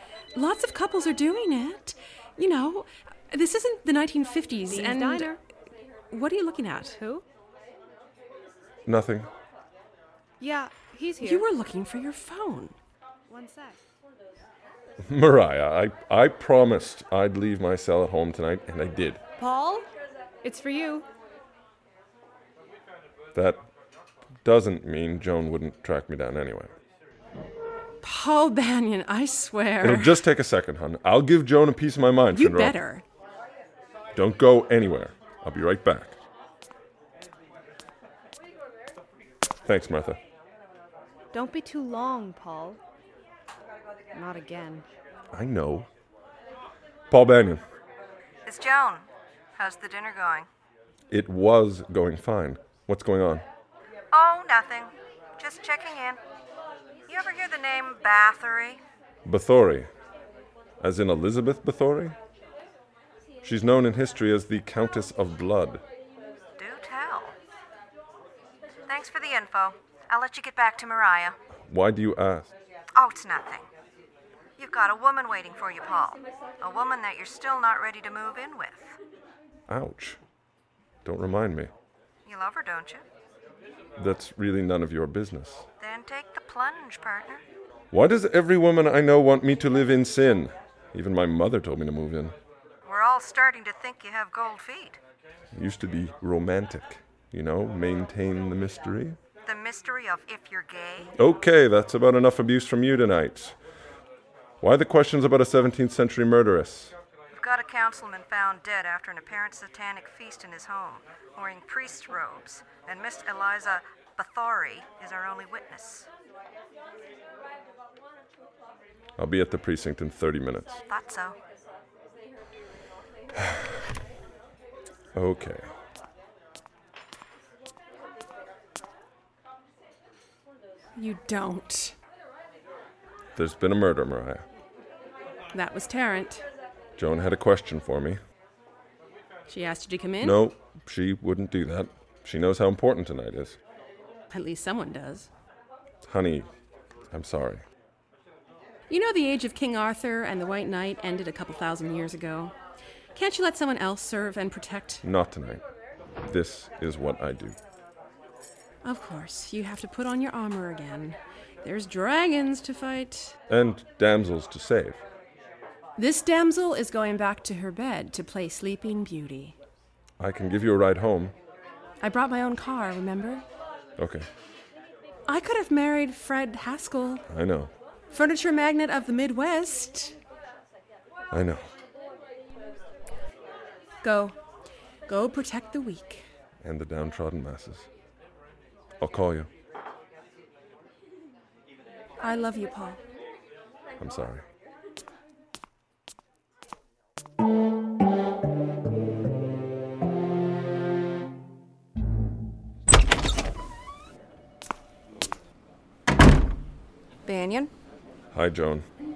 Lots of couples are doing it. You know, this isn't the 1950s and What are you looking at? Who? Nothing. Yeah, he's here. You were looking for your phone. One sec. Mariah, I, I promised I'd leave my cell at home tonight, and I did. Paul? It's for you. That doesn't mean Joan wouldn't track me down anyway. Paul Banyan, I swear. It'll just take a second, hon. I'll give Joan a piece of my mind, you Finrock. better. Don't go anywhere. I'll be right back. Thanks, Martha. Don't be too long, Paul. Not again. I know. Paul Banyan. It's Joan. How's the dinner going? It was going fine. What's going on? Oh, nothing. Just checking in. You ever hear the name Bathory? Bathory. As in Elizabeth Bathory? She's known in history as the Countess of Blood. Do tell. Thanks for the info. I'll let you get back to Mariah. Why do you ask? Oh, it's nothing. You've got a woman waiting for you, Paul. A woman that you're still not ready to move in with. Ouch. Don't remind me. You love her, don't you? That's really none of your business. Then take the plunge, partner. Why does every woman I know want me to live in sin? Even my mother told me to move in. We're all starting to think you have gold feet. used to be romantic, you know, maintain the mystery. The mystery of if you're gay. Okay, that's about enough abuse from you tonight. Why the questions about a 17th century murderess? We've got a councilman found dead after an apparent satanic feast in his home, wearing priest robes, and Miss Eliza Bathory is our only witness. I'll be at the precinct in 30 minutes. Thought so. Okay. You don't. There's been a murder, Mariah. That was Tarrant. Joan had a question for me. She asked you to come in? No, she wouldn't do that. She knows how important tonight is. At least someone does. Honey, I'm sorry. You know, the age of King Arthur and the White Knight ended a couple thousand years ago. Can't you let someone else serve and protect? Not tonight. This is what I do. Of course, you have to put on your armor again. There's dragons to fight. And damsels to save. This damsel is going back to her bed to play Sleeping Beauty. I can give you a ride home. I brought my own car, remember? Okay, I could have married Fred Haskell, I know. furniture magnate of the Midwest. I know. Go. Go protect the weak. And the downtrodden masses. I'll call you. I love you, Paul. I'm sorry. Banyan? Hi, Joan.